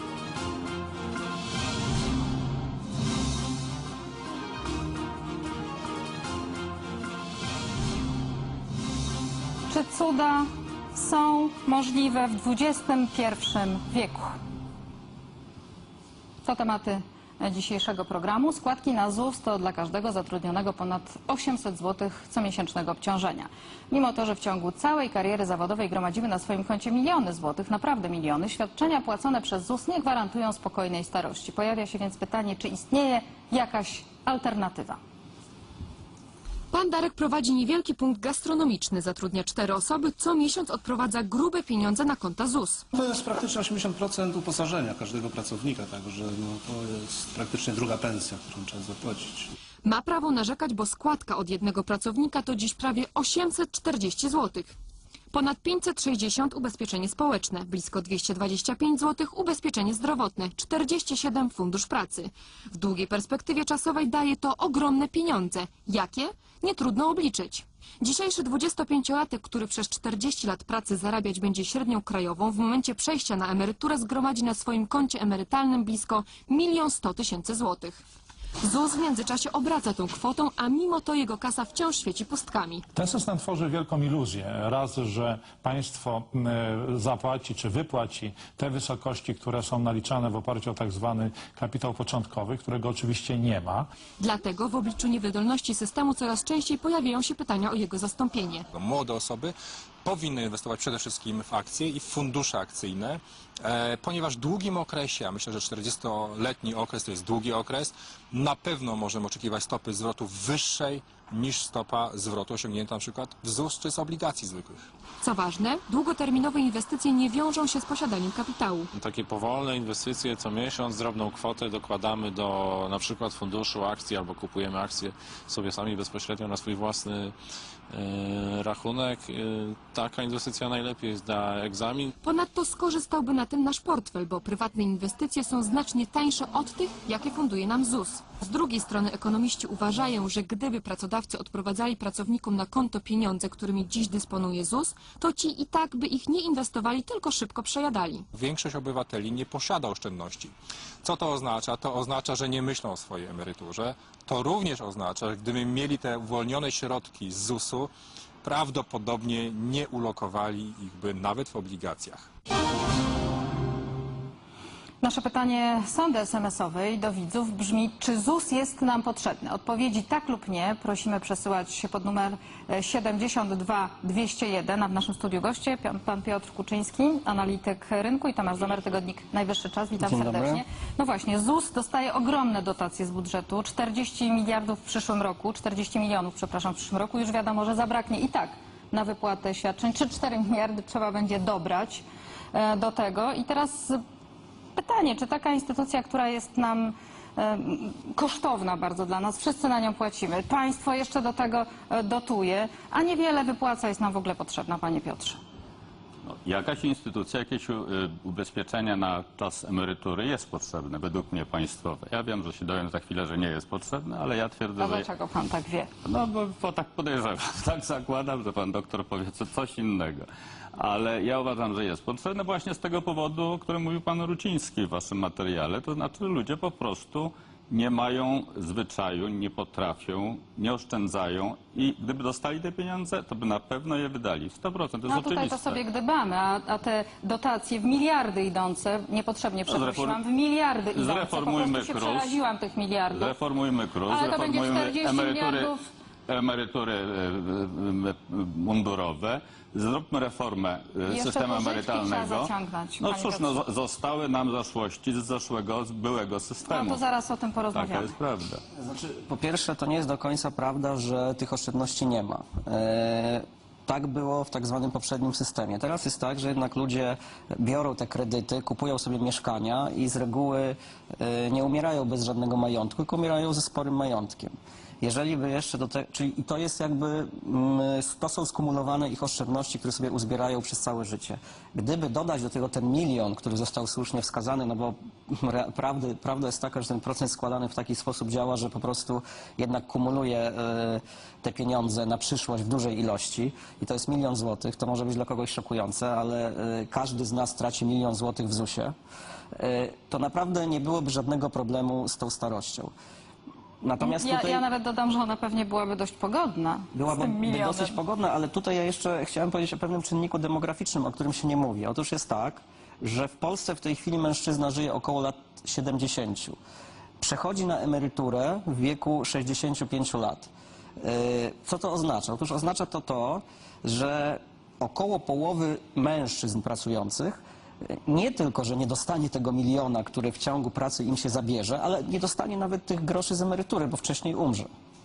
Czy cuda możliwe w XXI wieku? To tematy dzisiejszego programu. Składki na ZUS to dla każdego zatrudnionego ponad 800 zł comiesięcznego obciążenia. Mimo to, że w ciągu całej kariery zawodowej gromadzimy na swoim koncie miliony złotych, naprawdę miliony, świadczenia płacone przez ZUS nie gwarantują spokojnej starości. Pojawia się więc pytanie, czy istnieje jakaś alternatywa? Pan Darek prowadzi niewielki punkt gastronomiczny, zatrudnia cztery osoby, co miesiąc odprowadza grube pieniądze na konta ZUS. To jest praktycznie 80% uposażenia każdego pracownika, także no, to jest praktycznie druga pensja, którą trzeba zapłacić. Ma prawo narzekać, bo składka od jednego pracownika to dziś prawie 840 zł. Ponad 560 ubezpieczenie społeczne, blisko 225 zł ubezpieczenie zdrowotne, 47 fundusz pracy. W długiej perspektywie czasowej daje to ogromne pieniądze. Jakie? Nie trudno obliczyć. Dzisiejszy 25-latek, który przez 40 lat pracy zarabiać będzie średnią krajową, w momencie przejścia na emeryturę zgromadzi na swoim koncie emerytalnym blisko 1 100 tysięcy złotych. ZUS w międzyczasie obraca tą kwotą, a mimo to jego kasa wciąż świeci pustkami. Ten system tworzy wielką iluzję. Raz, że państwo m, zapłaci czy wypłaci te wysokości, które są naliczane w oparciu o tak zwany kapitał początkowy, którego oczywiście nie ma. Dlatego w obliczu niewydolności systemu coraz częściej pojawiają się pytania o jego zastąpienie. Młode osoby powinny inwestować przede wszystkim w akcje i w fundusze akcyjne, e, ponieważ w długim okresie, a myślę, że 40-letni okres to jest długi okres, na pewno możemy oczekiwać stopy zwrotu wyższej niż stopa zwrotu osiągnięta na przykład w ZUS czy z obligacji zwykłych. Co ważne, długoterminowe inwestycje nie wiążą się z posiadaniem kapitału. Takie powolne inwestycje co miesiąc, drobną kwotę dokładamy do na przykład funduszu akcji albo kupujemy akcje sobie sami bezpośrednio na swój własny rachunek. E, taka inwestycja najlepiej zda egzamin. Ponadto skorzystałby na tym nasz portfel, bo prywatne inwestycje są znacznie tańsze od tych, jakie funduje nam ZUS. Z drugiej strony ekonomiści uważają, że gdyby pracodawcy odprowadzali pracownikom na konto pieniądze, którymi dziś dysponuje ZUS, to ci i tak by ich nie inwestowali, tylko szybko przejadali. Większość obywateli nie posiada oszczędności. Co to oznacza? To oznacza, że nie myślą o swojej emeryturze. To również oznacza, że gdyby mieli te uwolnione środki z ZUS-u, prawdopodobnie nie ulokowali ich by nawet w obligacjach. Nasze pytanie sondy SMS-owej do widzów brzmi, czy ZUS jest nam potrzebny? Odpowiedzi tak lub nie prosimy przesyłać pod numer e, 72201, a w naszym studiu goście pan Piotr Kuczyński, analityk rynku i Tomasz Zomer, tygodnik Najwyższy Czas. Witam Dzień dobry. serdecznie. No właśnie, ZUS dostaje ogromne dotacje z budżetu, 40 miliardów w przyszłym roku, 40 milionów, przepraszam, w przyszłym roku. Już wiadomo, że zabraknie i tak na wypłatę świadczeń. 3-4 miliardy trzeba będzie dobrać e, do tego. I teraz Pytanie, czy taka instytucja, która jest nam kosztowna bardzo dla nas, wszyscy na nią płacimy, państwo jeszcze do tego e, dotuje, a niewiele wypłaca, jest nam w ogóle potrzebna, panie Piotrze? No, jakaś instytucja, jakieś u- y, ubezpieczenie na czas emerytury jest potrzebne, według mnie państwowe. Ja wiem, że się dowiem za chwilę, że nie jest potrzebne, ale ja twierdzę, A że... dlaczego pan tak wie? No bo, bo tak podejrzewam, tak zakładam, że pan doktor powie co, coś innego. Ale ja uważam, że jest potrzebne właśnie z tego powodu, o którym mówił pan Ruciński w waszym materiale. To znaczy ludzie po prostu nie mają zwyczaju, nie potrafią, nie oszczędzają i gdyby dostali te pieniądze, to by na pewno je wydali. 100%, to jest No a tutaj oczywiste. to sobie gdybamy, a, a te dotacje w miliardy idące, niepotrzebnie przeprosiłam, w miliardy idące, po zreformujmy prostu się KRUS. przeraziłam tych miliardów. Zreformujmy KRUS, Ale to będzie zreformujmy 40 emerytury, miliardów. Emerytury e, e, e, mundurowe, zróbmy reformę jeszcze systemu emerytalnego. No cóż, no, zostały nam zaszłości z zeszłego, z byłego No systemu. to zaraz o tym Taka porozmawiamy. jest prawda. Znaczy, po pierwsze, to nie jest do końca prawda, że tych oszczędności nie ma. E, tak było w tak zwanym poprzednim systemie. Teraz jest tak, że jednak ludzie biorą te kredyty, kupują sobie mieszkania i z reguły nie umierają bez żadnego majątku, tylko umierają ze sporym majątkiem. Jeżeli by jeszcze do tego, czyli i to jest jakby, mm, to są skumulowane ich oszczędności, które sobie uzbierają przez całe życie. Gdyby dodać do tego ten milion, który został słusznie wskazany, no bo prawdy, prawda jest taka, że ten procent składany w taki sposób działa, że po prostu jednak kumuluje e, te pieniądze na przyszłość w dużej ilości i to jest milion złotych, to może być dla kogoś szokujące, ale e, każdy z nas traci milion złotych w ZUS-ie, e, to naprawdę nie byłoby żadnego problemu z tą starością. Natomiast Ja, tutaj ja nawet dodam, że ona pewnie byłaby dość pogodna z byłaby tym milionem. dosyć pogodna, ale tutaj ja jeszcze chciałem powiedzieć o pewnym czynniku demograficznym, o którym się nie mówi. Otóż jest tak, że w Polsce w tej chwili mężczyzna żyje około lat 70. Przechodzi na emeryturę w wieku 65 lat. Yy, Co to oznacza? Otóż oznacza to to, że około połowy mężczyzn pracujących nie tylko, że nie dostanie tego miliona, który w ciągu pracy im się zabierze, ale nie dostanie nawet tych groszy z emerytury, bo wcześniej umrze.